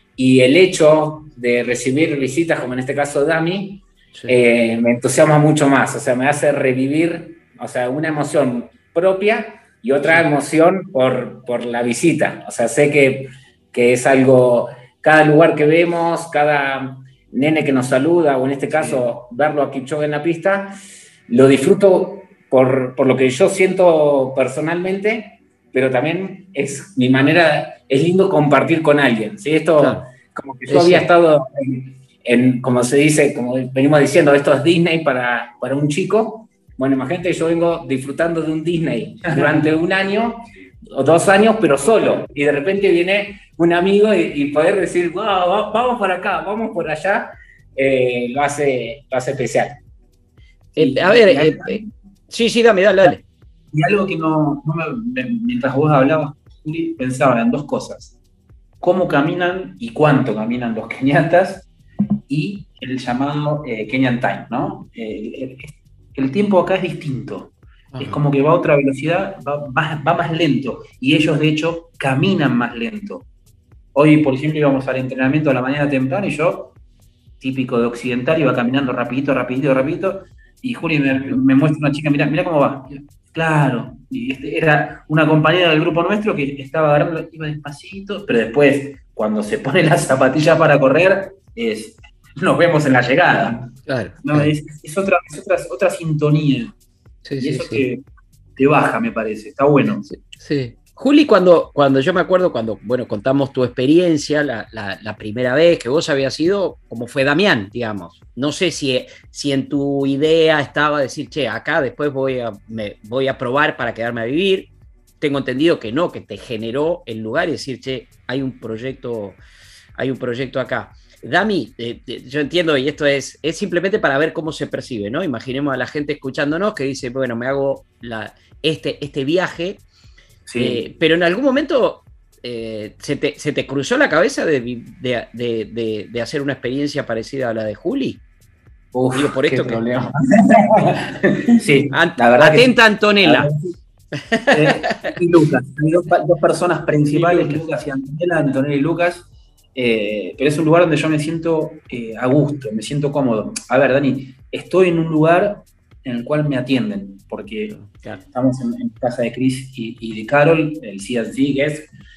Y el hecho de recibir visitas, como en este caso Dami, eh, me entusiasma mucho más, o sea, me hace revivir, o sea, una emoción propia y otra emoción por, por, la visita, o sea, sé que, que, es algo, cada lugar que vemos, cada nene que nos saluda, o en este caso verlo a Kipchoge en la pista, lo disfruto por, lo que yo siento personalmente, pero también es mi manera, es lindo compartir con alguien. ¿sí? Esto, como que yo había estado en, como se dice, como venimos diciendo, esto es Disney para, para un chico. Bueno, imagínate, yo vengo disfrutando de un Disney durante un año o dos años, pero solo. Y de repente viene un amigo y, poder decir, wow, vamos por acá, vamos por allá, eh, lo, hace, lo hace especial. Eh, a ver, eh, Sí, sí, dame, dale, dale. Y algo que no, me, mientras vos hablabas, Juli, pensaba en dos cosas. Cómo caminan y cuánto caminan los keniatas y el llamado Kenyan Time, ¿no? El, tiempo acá es distinto. Es como que va a otra velocidad, va, va, más lento. Y ellos, de hecho, caminan más lento. Hoy, por ejemplo, íbamos al entrenamiento a la mañana temprano y yo, típico de occidental, iba caminando rapidito, rapidito, rapidito, y Juli me, muestra una chica, mira, mira cómo va. Claro, y este, era una compañera del grupo nuestro que estaba agarrando, iba despacito, pero después, cuando se pone las zapatillas para correr, es nos vemos en la llegada. Claro. Es, otra, otra, sintonía. Y eso Te, te, baja, me parece. Está bueno. Sí. Juli, cuando, cuando yo me acuerdo, cuando, bueno, contamos tu experiencia la, primera vez que vos habías ido, como fue Damián, digamos. No sé si, si en tu idea estaba decir, che, acá después voy a, me, voy a probar para quedarme a vivir. Tengo entendido que no, que te generó el lugar y decir, che, hay un proyecto, hay un proyecto acá. Dami, eh, eh, yo entiendo, y esto es, es simplemente para ver cómo se percibe, ¿no? Imaginemos a la gente escuchándonos que dice, bueno, me hago la, este, este viaje eh, pero en algún momento eh, ¿se, te, cruzó la cabeza de, hacer una experiencia parecida a la de Juli? Digo, por esto que... sí, la verdad Atenta, Antonella. Eh, y Lucas. Hay dos, personas principales, Lucas y Antonella, Antonella y Lucas. Pero es un lugar donde yo me siento a gusto, me siento cómodo. A ver, Dani, estoy en un lugar en el cual me atienden, porque estamos en, casa de Chris y, de Carol, el CNC Guest,